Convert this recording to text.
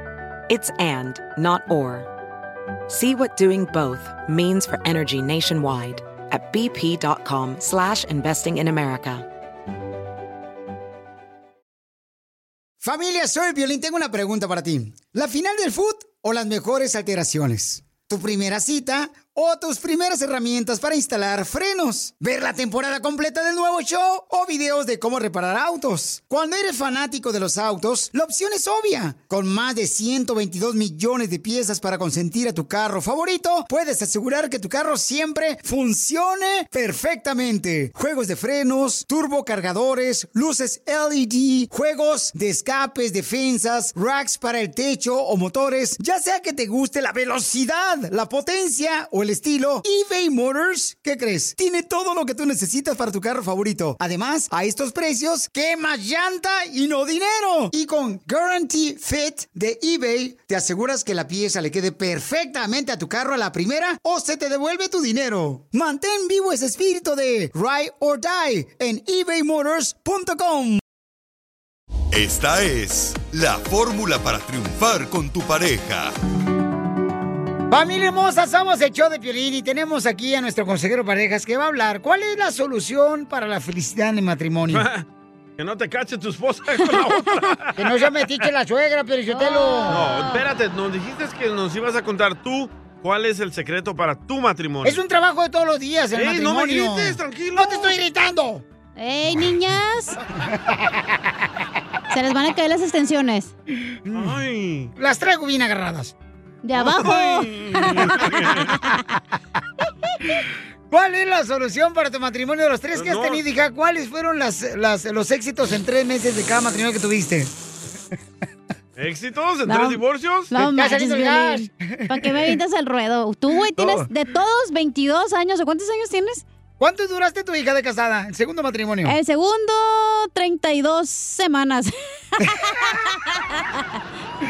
It's and, not or. See what doing both means for energy nationwide at bp.com slash investing in America. Familia, soy Violín. Tengo una pregunta para ti. ¿La final del foot o las mejores alteraciones? ¿Tu primera cita o tus primeras herramientas para instalar frenos? ¿Ver la temporada completa del nuevo show o videos de cómo reparar autos? Cuando eres fanático de los autos, la opción es obvia. Con más de 122 millones de piezas para consentir a tu carro favorito, puedes asegurar que tu carro siempre funcione perfectamente. Juegos de frenos, turbocargadores, luces LED, juegos de escapes, defensas, racks para el techo o motores, ya sea que te guste la velocidad, la potencia o el estilo, eBay Motors, ¿qué crees? Tiene todo lo que tú necesitas para tu carro favorito. Además, a estos precios, ¿qué más llanta y no dinero? Y con Guarantee Fit de eBay, te aseguras que la pieza le quede perfectamente a tu carro a la primera o se te devuelve tu dinero. Mantén vivo ese espíritu de Ride or Die en ebaymotors.com. Esta es la fórmula para triunfar con tu pareja. Familia hermosa, somos el show de Piolín y tenemos aquí a nuestro consejero de parejas que va a hablar. ¿Cuál es la solución para la felicidad en el matrimonio? Que no te cache tu esposa con la otra. que no se metiche la suegra, Piolichotelo. No, espérate, nos dijiste que nos ibas a contar tú cuál es el secreto para tu matrimonio. Es un trabajo de todos los días el Ey, no me matrimonio. grites, tranquilo. No te estoy gritando. ¡Ey, niñas! Se les van a caer las extensiones. Las traigo bien agarradas. De abajo. ¿Cuál es la solución para tu matrimonio de los Pues tres que has tenido, hija? ¿Cuáles fueron las, las- los éxitos en tres meses de cada matrimonio que tuviste? ¿Éxitos en No, tres divorcios? No manches, ¿Para qué me avientas al ruedo? Tú, güey, tienes Todo. de todos 22 años. ¿O cuántos años tienes? ¿Cuánto duraste tu hija de casada? El segundo matrimonio. El segundo, 32 semanas.